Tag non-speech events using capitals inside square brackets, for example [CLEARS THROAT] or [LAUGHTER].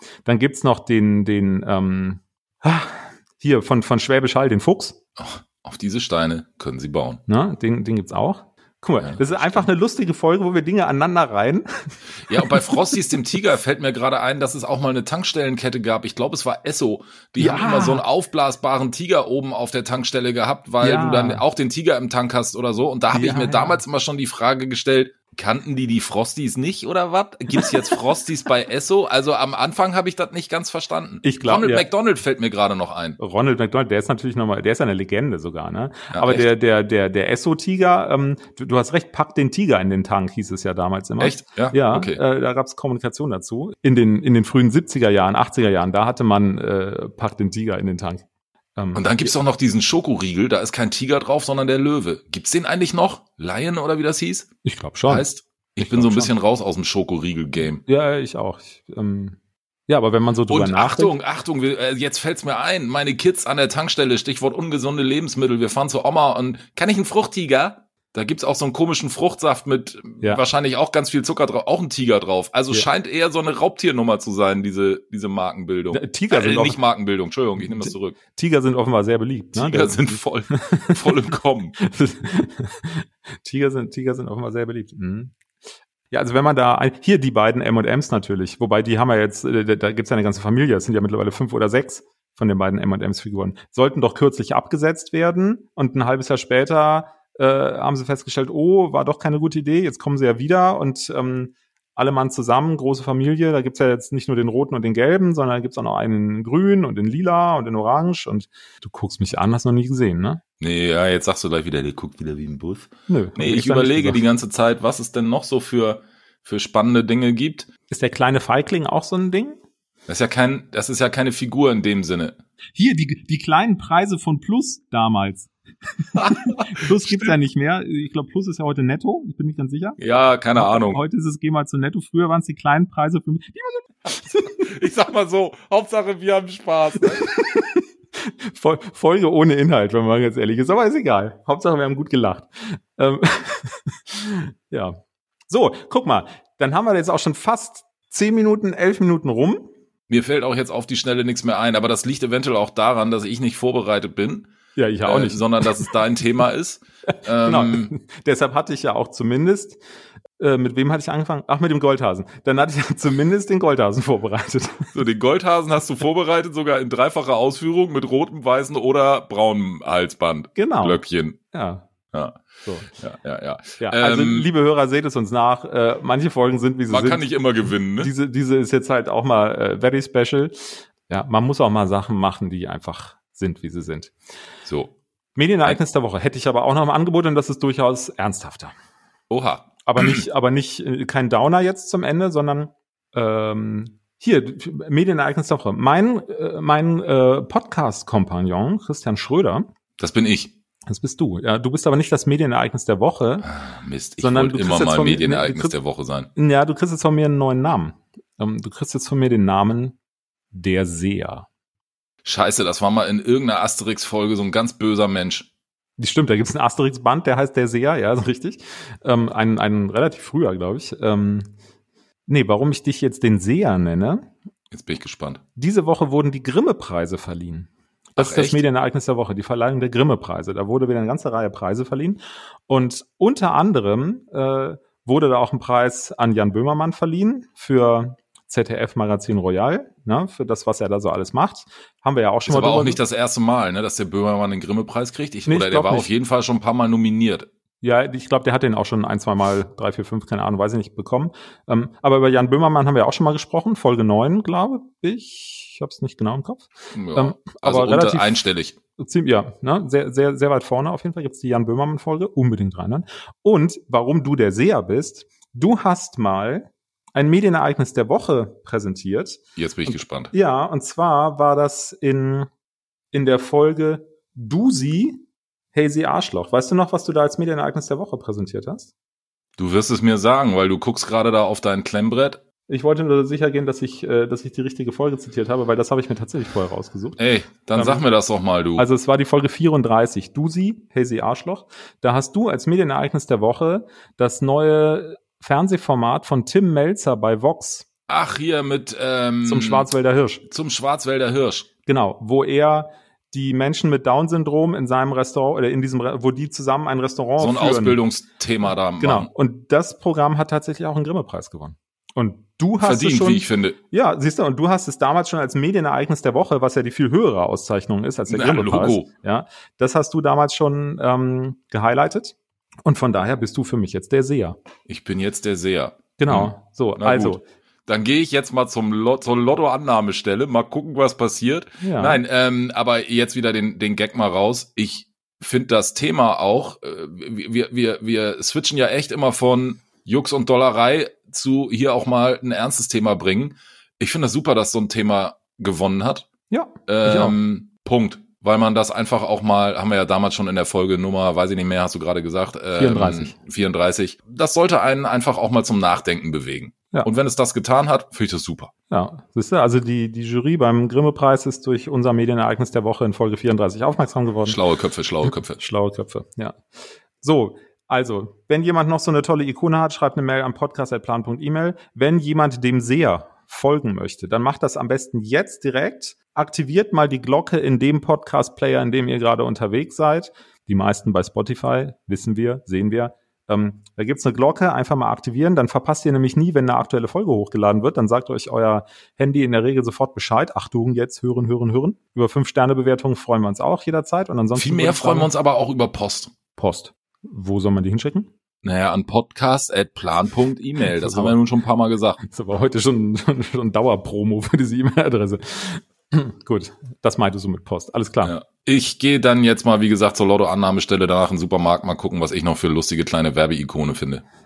dann gibt's noch den, den ähm, ah, hier von von Schwäbisch Hall, den Fuchs. Oh, Auf diese Steine können sie bauen. Ne? Den, den gibt's auch. Guck mal, Ja, das ist einfach eine lustige Folge, wo wir Dinge aneinander reihen. Ja, und bei Frosties dem Tiger fällt mir gerade ein, dass es auch mal eine Tankstellenkette gab. Ich glaube, es war Esso. Die Ja. haben immer so einen aufblasbaren Tiger oben auf der Tankstelle gehabt, weil Ja. du dann auch den Tiger im Tank hast oder so. Und da habe Ja, ich mir ja. damals immer schon die Frage gestellt, kannten die die Frosties nicht oder was? Gibt's jetzt Frosties bei Esso? Also am Anfang habe ich das nicht ganz verstanden. Ich glaub, Ronald ja. McDonald fällt mir gerade noch ein. Ronald McDonald, der ist natürlich nochmal, der ist eine Legende sogar, ne? Ja, Aber echt. der, der, der, der Esso-Tiger, ähm, du, du hast recht, packt den Tiger in den Tank, hieß es ja damals immer. Echt? Ja, Ja, okay. äh, da gab's Kommunikation dazu. In den, in den frühen 70er Jahren, 80er Jahren, da hatte man äh, packt den Tiger in den Tank. Ähm, Und dann gibt's doch noch diesen Schokoriegel, da ist kein Tiger drauf, sondern der Löwe. Gibt's den eigentlich noch? Lion oder wie das hieß? ich glaube schon. Heißt, ich, Ich bin so glaub ein bisschen raus aus dem Schokoriegel-Game. ja, ich auch. Ich, ähm, ja, aber wenn man so drüber Und nachdenkt. Achtung, Achtung, wir, äh, jetzt fällt's mir ein. Meine Kids an der Tankstelle, Stichwort ungesunde Lebensmittel. Wir fahren zu Oma und kann ich einen Fruchttiger? Da gibt's auch so einen komischen Fruchtsaft mit Ja. wahrscheinlich auch ganz viel Zucker drauf, auch ein Tiger drauf. Also Ja. scheint eher so eine Raubtiernummer zu sein, diese, diese Markenbildung. Äh, Tiger sind äh, auch- nicht Markenbildung, Entschuldigung, ich nehme das zurück. Tiger sind offenbar sehr beliebt. Ne? Tiger [LAUGHS] sind voll, voll im Kommen. [LAUGHS] Tiger sind, Tiger sind offenbar sehr beliebt. Mhm. Ja, also wenn man da, ein, hier die beiden M&Ms natürlich, wobei die haben ja jetzt, äh, da- da gibt's ja eine ganze Familie, es sind ja mittlerweile fünf oder sechs von den beiden M&Ms-Figuren, sollten doch kürzlich abgesetzt werden und ein halbes Jahr später äh, haben sie festgestellt, oh, war doch keine gute Idee, jetzt kommen sie ja wieder und ähm, alle Mann zusammen, große Familie, da gibt's ja jetzt nicht nur den roten und den gelben, sondern da gibt's auch noch einen in grün und in lila und in orange und du guckst mich an, hast noch nie gesehen, ne? Nee, ja, jetzt sagst du gleich wieder, der guckt wieder wie ein Bus. Nö. hab Nee, ich da nicht überlege gesagt. die ganze Zeit, was es denn noch so für, für spannende Dinge gibt. Ist der kleine Feigling auch so ein Ding? Das ist ja kein, das ist ja keine Figur in dem Sinne. Hier, die, die kleinen Preise von Plus [LAUGHS] damals. Plus gibt's ja nicht mehr. Ich glaube, Plus ist ja heute netto. Ich bin nicht ganz sicher. Ja, keine Ahnung. Heute ist es, geh mal zu netto. Früher waren es die kleinen Preise für Ich sag mal so, Hauptsache wir haben Spaß. ne? Fol- Folge ohne Inhalt, wenn man ganz ehrlich ist. Aber ist egal. Hauptsache, wir haben gut gelacht. Ähm, [LAUGHS] ja. So, guck mal. Dann haben wir jetzt auch schon fast 10 Minuten, 11 Minuten rum. [LAUGHS] Mir fällt auch jetzt auf die Schnelle nichts mehr ein, aber das liegt eventuell auch daran, dass ich nicht vorbereitet bin, Ja, ich äh, sondern dass es dein Thema ist. [LAUGHS] Genau. Ähm, [LAUGHS] Deshalb hatte ich ja auch zumindest, äh, mit wem hatte ich angefangen? Ach, mit dem Goldhasen. Dann hatte ich ja zumindest den Goldhasen [LAUGHS] vorbereitet. So, den Goldhasen hast du vorbereitet, sogar in dreifacher Ausführung mit rotem, weißen oder braunem Halsband. Genau. Glöckchen. Ja. Ja, So. ja, ja. ja. ja also, Ähm, liebe Hörer, seht es uns nach. Äh, manche Folgen sind, wie sie Man sind. kann nicht immer gewinnen, ne? diese, diese ist jetzt halt auch mal äh, very special. Ja, man muss auch mal Sachen machen, die einfach sind, wie sie sind. So. Medienereignis der Woche hätte ich aber auch noch im Angebot und das ist durchaus ernsthafter. Oha. Aber nicht, aber nicht, äh, kein Downer jetzt zum Ende, sondern ähm, hier, Medienereignis der Woche. Mein, äh, mein äh, Podcast-Kompagnon, Christian Schröder, Das bin ich. das bist du. Ja, du bist aber nicht das Medienereignis der Woche. Ah, Mist, ich Sondern du wollte kriegst immer jetzt mal von- Medienereignis du kriegst- der Woche sein. Ja, du kriegst jetzt von mir einen neuen Namen. Ähm, du kriegst jetzt von mir den Namen Der Seher. Scheiße, das war mal in irgendeiner Asterix-Folge so ein ganz böser Mensch. Die stimmt, da gibt's einen Asterix-Band, der heißt Der Seher, ja, [LAUGHS] so richtig. Ähm, einen, einen relativ früher, glaube ich. Ähm, nee, warum ich dich jetzt den Seher nenne? Jetzt bin ich gespannt. Diese Woche wurden die Grimme-Preise verliehen. Das Ach, ist das echt? Medienereignis der Woche, die Verleihung der Grimme-Preise. Da wurde wieder eine ganze Reihe Preise verliehen. Und unter anderem äh, wurde da auch ein Preis an Jan Böhmermann verliehen für ZDF Magazin Royal, ne, für das, was er da so alles macht. Haben wir ja auch schon Ist aber drüber- auch nicht das erste Mal, ne, dass der Böhmermann den Grimme-Preis kriegt. Ich, Nee, ich oder der glaub war nicht. auf jeden Fall schon ein paar Mal nominiert. Ja, ich glaube, der hat den auch schon ein, zwei Mal, drei, vier, fünf, keine Ahnung, weiß ich nicht, bekommen. Ähm, aber über Jan Böhmermann haben wir auch schon mal gesprochen, Folge 9, glaube ich. Ich habe es nicht genau im Kopf. Ja, Ähm, also aber unter relativ einstellig. Ziem- ja, ne? sehr, sehr, sehr weit vorne auf jeden Fall gibt's die Jan Böhmermann-Folge, unbedingt reinhören. Und warum du der Seher bist, du hast mal ein Medienereignis der Woche präsentiert. Jetzt bin ich gespannt. Ja, und zwar war das in, in der Folge Du sie, hey sie Arschloch. Weißt du noch, was du da als Medienereignis der Woche präsentiert hast? Du wirst es mir sagen, weil du guckst gerade da auf dein Klemmbrett. Ich wollte nur sicher gehen, dass ich, äh, dass ich die richtige Folge zitiert habe, weil das habe ich mir tatsächlich vorher rausgesucht. Ey, dann Ähm, sag mir das doch mal, du. Also es war die Folge 34, Dusi, Hazy Arschloch. Da hast du als Medienereignis der Woche das neue Fernsehformat von Tim Melzer bei Vox Ach, hier mit ähm, zum Schwarzwälder Hirsch. zum Schwarzwälder Hirsch. Genau, wo er die Menschen mit Down-Syndrom in seinem Restaurant oder in diesem, Re- wo die zusammen ein Restaurant so ein führen. Ausbildungsthema da Genau. machen. Und das Programm hat tatsächlich auch einen Grimme-Preis gewonnen. Und du hast es Verdient, schon wie ich finde. Ja, siehst du, und du hast es damals schon als Medienereignis der Woche, was ja die viel höhere Auszeichnung ist als der Na, Grimme-Preis. Logo. Ja, das hast du damals schon ähm, gehighlightet. Und von daher bist du für mich jetzt der Seher. Ich bin jetzt der Seher. Genau. Mhm. So, Na also. gut. Dann gehe ich jetzt mal zum Lot zur Lotto-Annahmestelle, mal gucken, was passiert. Ja. Nein, ähm, aber jetzt wieder den, den Gag mal raus. Ich finde das Thema auch, äh, wir, wir, wir switchen ja echt immer von Jux und Dollerei zu hier auch mal ein ernstes Thema bringen. Ich finde das super, dass so ein Thema gewonnen hat. Ja, auch. Ähm, Punkt. Weil man das einfach auch mal, haben wir ja damals schon in der Folge Nummer, weiß ich nicht mehr, hast du gerade gesagt. Ähm, 34. 34. Das sollte einen einfach auch mal zum Nachdenken bewegen. Ja. Und wenn es das getan hat, finde ich das super. Ja, siehst du, also die, die Jury beim Grimme-Preis ist durch unser Medienereignis der Woche in Folge 34 aufmerksam geworden. Schlaue Köpfe, Hm. schlaue Köpfe. Schlaue Köpfe, ja. So, also, wenn jemand noch so eine tolle Ikone hat, schreibt eine Mail am podcast.plan.email. e Wenn jemand dem Seher folgen möchte, dann macht das am besten jetzt direkt. Aktiviert mal die Glocke in dem Podcast-Player, in dem ihr gerade unterwegs seid. Die meisten bei Spotify, wissen wir, sehen wir. Ähm, da gibt's eine Glocke, einfach mal aktivieren. Dann verpasst ihr nämlich nie, wenn eine aktuelle Folge hochgeladen wird. Dann sagt euch euer Handy in der Regel sofort Bescheid. Achtung, jetzt hören, hören, hören. Über 5-Sterne-Bewertungen freuen wir uns auch jederzeit. Und ansonsten Viel mehr würde ich freuen sagen- wir uns aber auch über Post. Post. Wo soll man die hinschicken? Naja, an podcast.plan.email. Das haben wir nun schon ein paar Mal gesagt. Das ist aber heute schon, schon, schon Dauerpromo für diese E-Mail-Adresse. [CLEARS THROAT] Gut, das meintest du mit Post. Alles klar. Ja. Ich gehe dann jetzt mal, wie gesagt, zur Lotto-Annahmestelle, danach im Supermarkt mal gucken, was ich noch für lustige kleine Werbeikone finde.